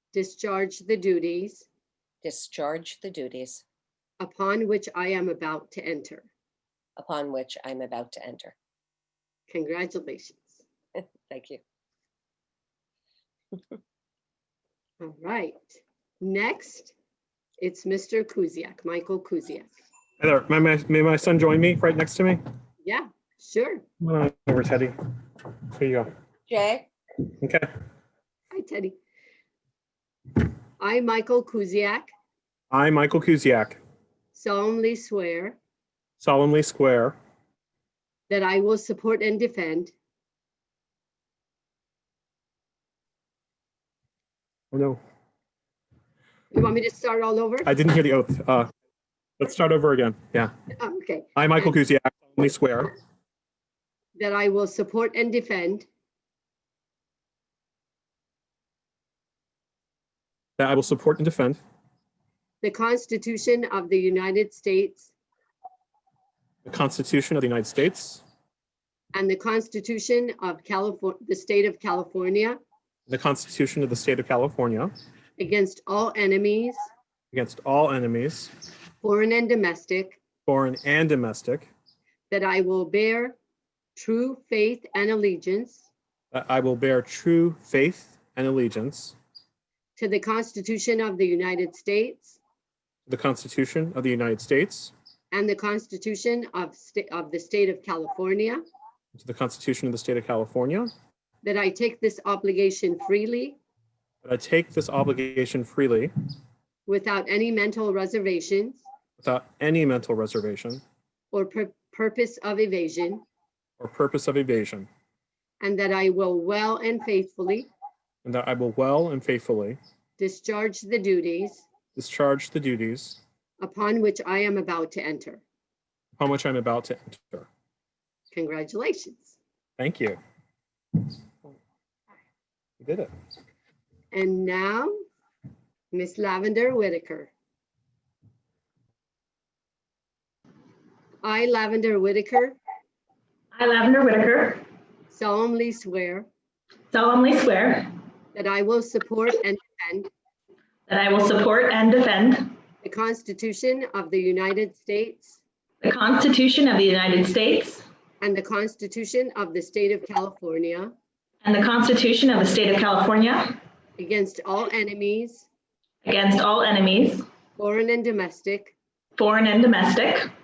discharge the duties discharge the duties upon which I am about to enter. upon which I'm about to enter. Congratulations. Thank you. All right. Next, it's Mr. Kuziak, Michael Kuziak. Hey there, may my, may my son join me right next to me? Yeah, sure. Come on Over Teddy. Here you go. Jay? Okay, Hi, Teddy. I, Michael Kuziak, I, Michael Kuziak, solemnly swear solemnly swear that I will support and defend Oh no, You want me to start all over? I didn't hear the oath. Uh, let's start over again. Yeah, Oh, Okay, I, Michael Kuziak, solemnly swear that I will support and defend that I will support and defend the Constitution of the United States the Constitution of the United States, and the Constitution of California, the State of California, the Constitution of the State of California, against all enemies, against all enemies, foreign and domestic, foreign and domestic, that I will bear true faith and allegiance that I will bear true faith and allegiance to the Constitution of the United States to the Constitution of the United States, and the Constitution of State, of the State of California, to the Constitution of the State of California, that I take this obligation freely That I take this obligation freely, without any mental reservations without any mental reservation or pur- purpose of evasion, or purpose of evasion, and that I will well and faithfully and that I will well and faithfully discharge the duties discharge the duties upon which I am about to enter. upon which I'm about to enter. Congratulations. Thank you. You did it. And now, Miss Lavender Whitaker. I, Lavender Whitaker, I, Lavender Whitaker, solemnly swear solemnly swear that I will support and defend that I will support and defend the Constitution of the United States the Constitution of the United States and the Constitution of the State of California and the Constitution of the State of California against all enemies, against all enemies, foreign and domestic, foreign and domestic,